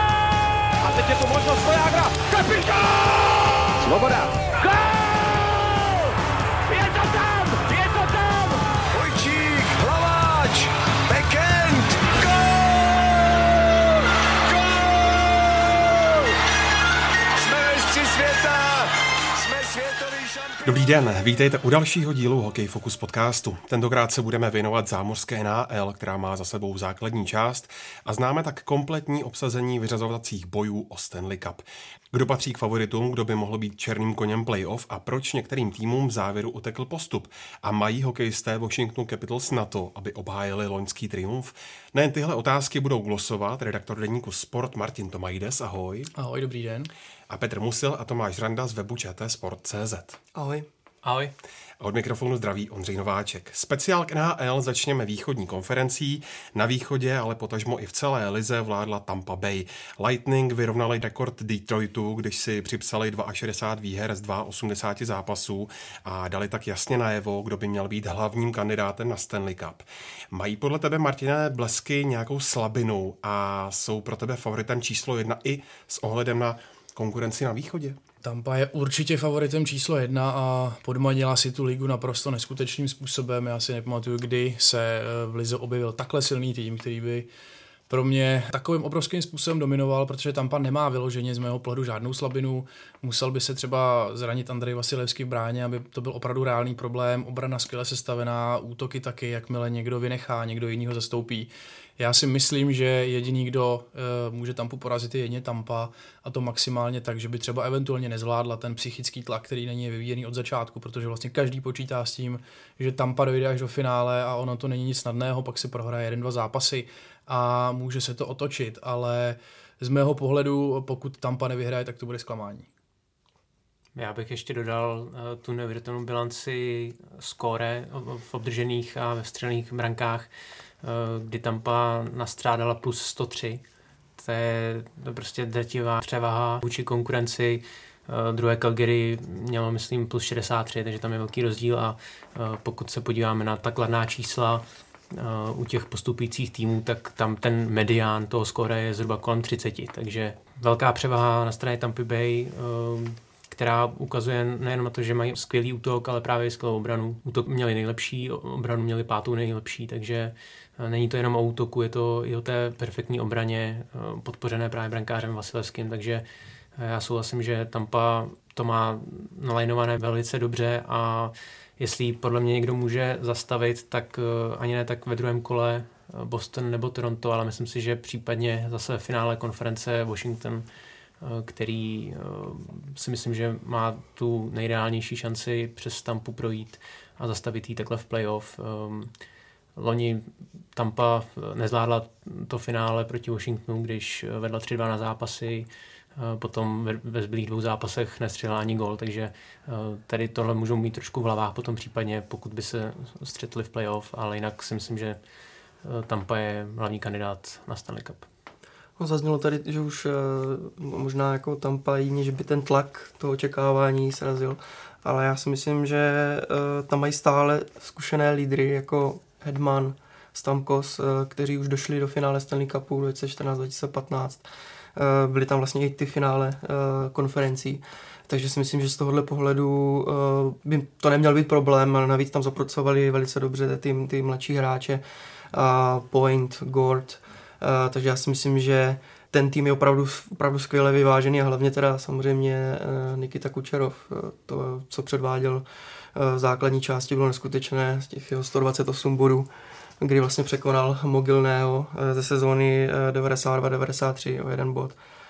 A teď je tu možnost Vojágra. Kapitán! Svoboda. Dobrý den, vítejte u dalšího dílu Hokej Focus podcastu. Tentokrát se budeme věnovat zámořské NAL, která má za sebou základní část a známe tak kompletní obsazení vyřazovacích bojů o Stanley Cup. Kdo patří k favoritům, kdo by mohl být černým koněm playoff a proč některým týmům v závěru utekl postup a mají hokejisté Washington Capitals na to, aby obhájili loňský triumf? Nejen tyhle otázky budou glosovat redaktor deníku Sport Martin Tomajdes, ahoj, Ahoj, dobrý den. a Petr Musil a Tomáš Randa z webu Sport.cz. Ahoj. Ahoj. Od mikrofonu zdraví Ondřej Nováček. Speciál k NHL začněme východní konferencí. Na východě, ale potažmo i v celé lize vládla Tampa Bay. Lightning vyrovnali rekord Detroitu, když si připsali 62 výher z 82 zápasů a dali tak jasně najevo, kdo by měl být hlavním kandidátem na Stanley Cup. Mají podle tebe, Martine, blesky nějakou slabinu a jsou pro tebe favoritem číslo jedna i s ohledem na konkurenci na východě? Tampa je určitě favoritem číslo jedna a podmanila si tu ligu naprosto neskutečným způsobem. Já si nepamatuju, kdy se eh, v Lize objevil takhle silný tým, který by pro mě takovým obrovským způsobem dominoval, protože Tampa nemá vyloženě z mého pohledu žádnou slabinu. Musel by se třeba zranit Andrej Vasilevský v bráně, aby to byl opravdu reálný problém. Obrana skvěle sestavená, útoky taky, jakmile někdo vynechá, někdo jiný ho zastoupí. Já si myslím, že jediný, kdo uh, může Tampu porazit, je jedně Tampa a to maximálně tak, že by třeba eventuálně nezvládla ten psychický tlak, který není vyvíjený od začátku, protože vlastně každý počítá s tím, že Tampa dojde až do finále a ono to není nic snadného, pak si prohraje jeden, dva zápasy a může se to otočit, ale z mého pohledu, pokud Tampa nevyhraje, tak to bude zklamání. Já bych ještě dodal uh, tu neuvěřitelnou bilanci skóre v obdržených a ve střelných brankách, kdy Tampa nastrádala plus 103. To je prostě drtivá převaha vůči konkurenci. Uh, druhé Calgary mělo, myslím, plus 63, takže tam je velký rozdíl a uh, pokud se podíváme na ta kladná čísla, u těch postupujících týmů, tak tam ten medián toho skóre je zhruba kolem 30, takže velká převaha na straně Tampa Bay, která ukazuje nejenom na to, že mají skvělý útok, ale právě skvělou obranu. Útok měli nejlepší, obranu měli pátou nejlepší, takže není to jenom o útoku, je to i o té perfektní obraně, podpořené právě brankářem Vasilevským, takže já souhlasím, že Tampa to má nalajnované velice dobře a jestli podle mě někdo může zastavit, tak ani ne tak ve druhém kole Boston nebo Toronto, ale myslím si, že případně zase v finále konference Washington který si myslím, že má tu nejreálnější šanci přes Tampu projít a zastavit ji takhle v playoff. Loni Tampa nezvládla to finále proti Washingtonu, když vedla 3-2 na zápasy, potom ve zbylých dvou zápasech nestřelila ani gol, takže tady tohle můžou mít trošku v hlavách potom případně, pokud by se střetli v playoff, ale jinak si myslím, že Tampa je hlavní kandidát na Stanley Cup. No, zaznělo tady, že už možná jako tam pají, že by ten tlak toho očekávání srazil, ale já si myslím, že tam mají stále zkušené lídry jako Hedman, Stamkos, uh, kteří už došli do finále Stanley Cupu 2014-2015. Uh, byly tam vlastně i ty finále uh, konferencí. Takže si myslím, že z tohohle pohledu by to neměl být problém, navíc tam zapracovali velice dobře ty, ty mladší hráče, Point, Gord, takže já si myslím, že ten tým je opravdu, opravdu skvěle vyvážený a hlavně teda samozřejmě Nikita Kučerov. To, co předváděl základní části, bylo neskutečné z těch jeho 128 bodů, kdy vlastně překonal Mogilného ze sezóny 92-93 o jeden bod.